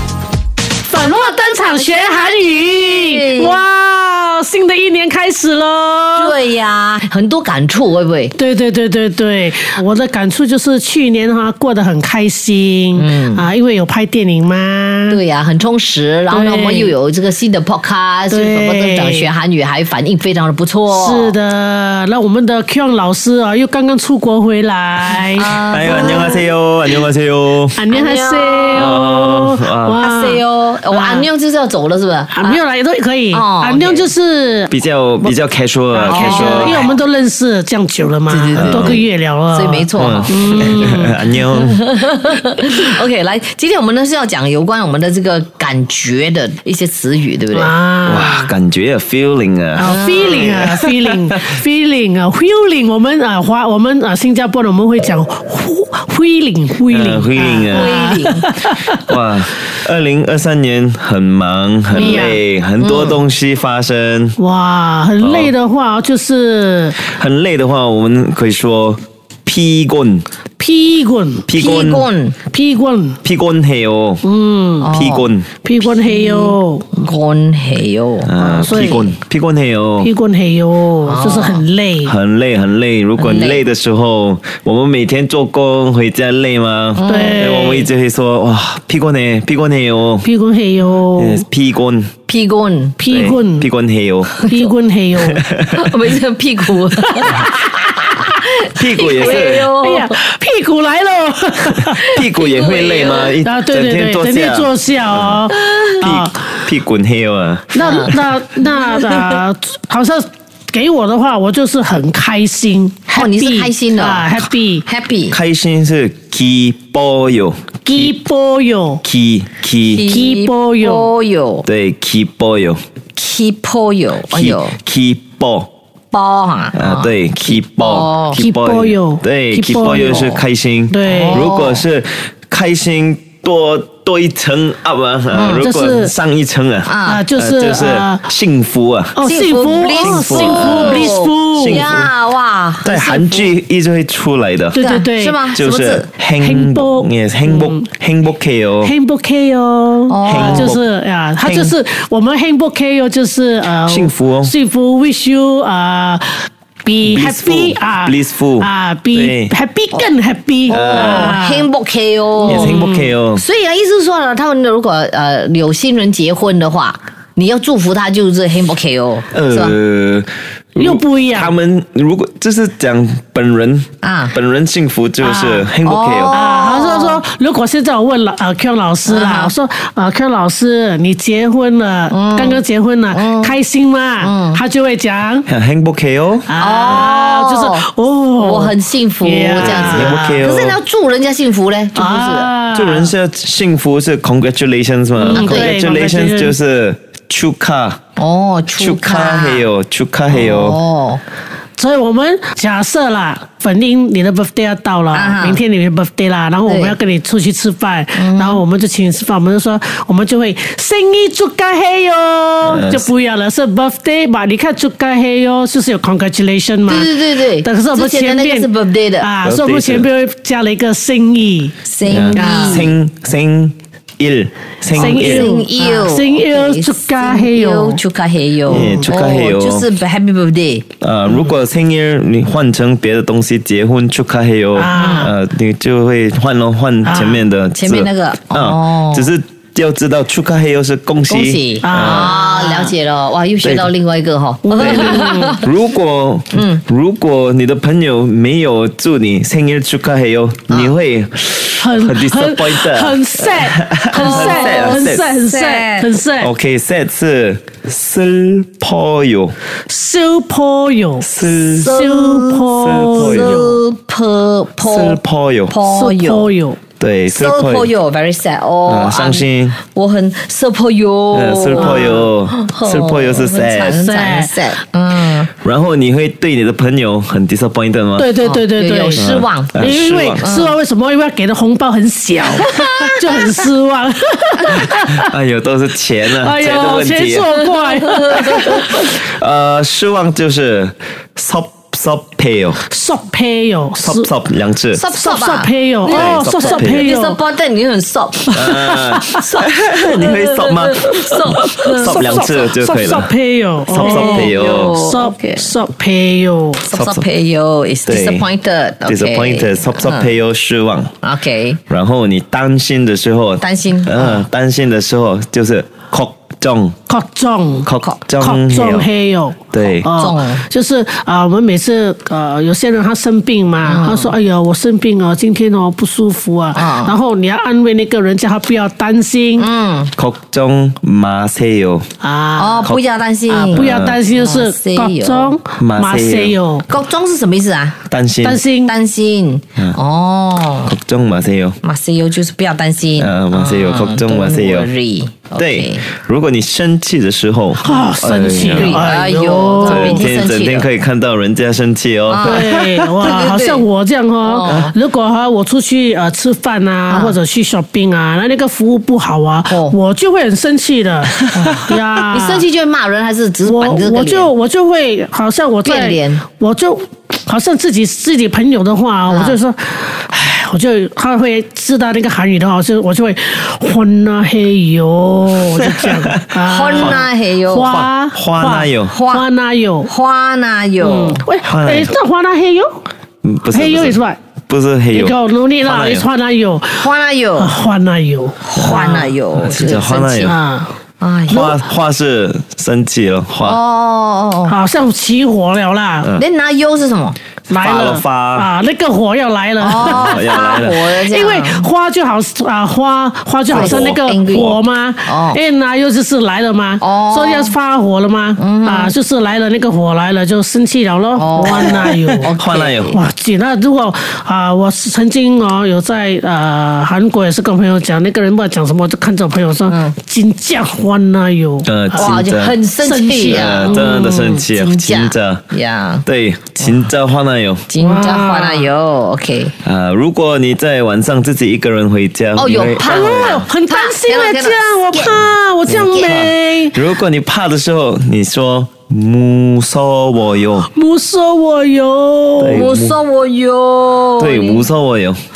粉墨登场学韩语，对哇，新的一年开始喽！对呀、很多感触，会不会？对对对对对，我的感触就是去年哈、过得很开心，嗯啊，因为有拍电影嘛，对呀、很充实。然后呢，对我们又有这个新的 podcast，对什么跟长学韩语，还反应非常的不错。是，的。那我们的 Q 老师啊，又刚刚出国回来，啊，哎呦，안녕하세요，안녕하세요， 안녕하세요 안녕 阿 C 哦，我安妞就是要走了，是不是？啊，没有啦，也都可以。哦啊，妞就是哦比哎较比较 casual 了因为我，casual，们都认识这样久了嘛，对对对很多个月了了，所以没错。嗯， 어. 안녕， OK，来，今天我们呢是要讲有关我们的这个感觉的一些词语，对不对？啊。哇，感觉啊 feeling 아. 啊，啊，feeling 啊，feeling，feeling 啊，feeling，我们啊，华，我们啊，新加坡的我们会讲 feeling，feeling，嗯，feeling 啊归零，哇，二零二三年很忙很累，很多东西发生， 哇，很累的哦话就是很累的话，我们可以说피곤， 피곤 피곤피곤 음. 어. 屁滚곤 피곤해요，嗯，피곤， 피곤해요， 嗯滚黑哟。啊，所 아, 피 以 곤피곤해요， 피곤해요，就是哦很累。很累很累。如果你很累累的时候，我们每天做工回家累吗？对我们一直会说哇，피곤해피곤해요， 피곤해요， 피곤 屁滚， 피곤 피곤해요， 피곤해요。 我们这个屁股。屁股也哎是，呦哎呀，屁股来了！屁股也会累吗？ 一啊，对整对天对，坐整天下，嗯坐下哦。啊，屁屁滚해요啊，那那那那， 好像给我的话，我就是很开心。哦你是 happy，开心的哦啊，happy， Happy，开心是기뻐요， 기뻐요， 기 기 基波友有，对기뻐요， 基波有，哎 기 呦， 기뻐 包哈啊，对，k e e p ball， keep ball 哟对 keep ，keep ball ball 哟又是开心。对 네, 如果是开心多多一层 up 啊啊，如就是果上一层啊，啊啊，就呃是就是啊，幸福啊。哦，幸幸福，福哦幸福 blissful ，blissful，幸福呀哇，在韩剧一直会出来的，对对对，是吗？就什么是字 행복 행복 yes 행복행복해요 h a m b o k 哦，啊 행복 就是啊，它 행 就是我们 h a m b o k 哦，就是呃，幸福哦幸福 wish you 啊。Be Blissful， happy 啊 blissful 啊，be 对 happy 更 happy 哦啊，黑不 K ，yes 哦。 행복해요。 所以啊，意思是说呢，他们如果呃有新人结婚的话，你要祝福他就是黑不 K 哦，是吧？呃，又不一样他们如果就是讲本人啊本人幸福就是啊 행복해요。 哦啊，好像说，如果现在我问了呃 Q 老师啦，嗯我说呃 Q 老师，你结婚了，刚刚结婚嗯了，开心吗？他就会讲 행복해요。 啊，哦就是哦，我很幸福 Yeah 这样子。 행복해요 可是你要祝人家幸福嘞，就不是了。啊，这人是幸福是 congratulations 嘛、嗯 c o n g r a 对 t u l a t i o congratulations n 就是축하 哦， 축 축하 하해요축하해요 哦，所以我们假设啦，粉英你的 birthday 要到了，啊哈明天你的 birthday 啦，然后我们对嗯要跟你出去吃饭，然后我们就请你吃饭，我们就说我们就会生意祝干黑哟，就不一样了，是 birthday 吧？你看祝干黑哟，就是有 congratulation 嘛。对对对对但是我们之前前的面那个是 birthday 的啊， birthday 所以我们前面加了一个生意。生啊意。 생생일생일 生意哦，生意哦 OK，祝賀へよ生意哦祝賀へよ嗯祝賀へよ哦就是 Happy Birthday，呃，如果생일你换成别的东西，结婚축하해요， 啊呃，你就会换了换前面的字、啊啊前面那个哦只是要知道축하해요是恭喜。恭喜啊啊！了解了，哇，又学对到另外一个 哈。对对对如果如果你的朋友没有祝你生日축하해요，你会 很很 disappointed 很 sad，很 sad，很 sad，很 Oh sad， sad 很 sad。 OK, set 是슬퍼요， Super 有 슬 ，super 有 Super 슬퍼요， Poyo， ，super 哦有。对，슬퍼요， Poyo，very sad 哦啊，伤心啊我很 Super 嗯 Yo， 슬퍼요， 슬퍼요 是 어。 很惨 sad，很惨很 sad，嗯。嗯然后你会对你的朋友很 disappointed 吗？对对对对哦有对，有失望。嗯因为失失望为什么？因为他给的红包很 小，就很失 望。哎呦，都是钱了，哎钱的呦，问钱题。错 怪，呃，失望就是 sop sop pale，sop 索赔哟， sop 两字。 Sop 索 sop 索啊赔哟，对哦，索索索索赔赔哟， disappointed，你很 sop 啊你会哎 sop 吗 sop ？sop 两字就可以索了。赔哟， sop sop pale。索 OK 索赔哟， sop sop 哎呦，is 对 disappointed。Uh-huh disappointed sop sop pale 失望。 OK，然后你担心的时候，担心嗯，担心的时候就是 cock 中扩中。 cock 扩中中黑哟，对哦中，就是啊、我们每次呃，有些人他生病嘛，他说：“哎呀，我生病哦，今天哦不舒服啊。嗯然后你要安慰那个人，叫他不要担心、嗯， cock 中马塞哟，啊，哦，不要担心，啊，不要担心，就是马各西哟种嗯马西有国中是什么意思啊？担心嗯担心担心，哦， cock 中马塞哟。马西尤就是不要担心，嗯马西尤嗯国中马西尤 don't worry，对 OK，如果你生气的时候，啊，生气哎了，呀哎哎呦呦，整天生气整天了可以看到人家生气哦。 对，哇，好像我这样哦哦。如果哈我出去呃吃饭啊，或者去 shopping 啊，那那个服务不好啊哦，我就会很生气 的哎呀。你生气就会骂人，还是只是我板着个啊我脸就我就会好像我在变脸我就好像自己自己朋友的话，我就说，唉，我就他会知道那个韩语的话，我就我就会混啊嘿哟，我就这样啊花那嘿哟，花花那有花花那有，花那有嗯，喂，花那有诶，那花那嘿哟，嗯不是嘿哟也不是是吧？不是黑你油，给我努力花啦，那有也是花那有，花那有啊，花那有花那有，是叫花生那气有啊，哎呦，花花是生气了，哦花哦哦好像起火了啦，嗯哦，那那有是什么？来发了了发啊，那个火要来了。哦，要来发了火了啊这样，因为花就好啊，花花就好像那个火 angry 火嘛哦，因为呢又就是来了嘛，哦嗯所以要发火了嘛，啊，就是来了那个火来了就生气了咯哦，哇那 有。花那有，哇，姐，那如果啊、我是曾经哦有在呃韩国也是跟朋友讲，那个人不知道讲什么，就看着我朋友说嗯金价欢呐哦哟，呃，哇，亲就的，很生气呃啊，嗯真的生气啊，惊亲驾的，呀，对，亲的花那有。金家花那有，OK，啊、如果你在晚上自己一个人回家，呃哦你有会怕哎呦，很担心哎，天哪天这哪样我怕我这样没，如果你怕的时候，你说무서워요， 哦不说我哟，对我说我有，对，你 무서워요，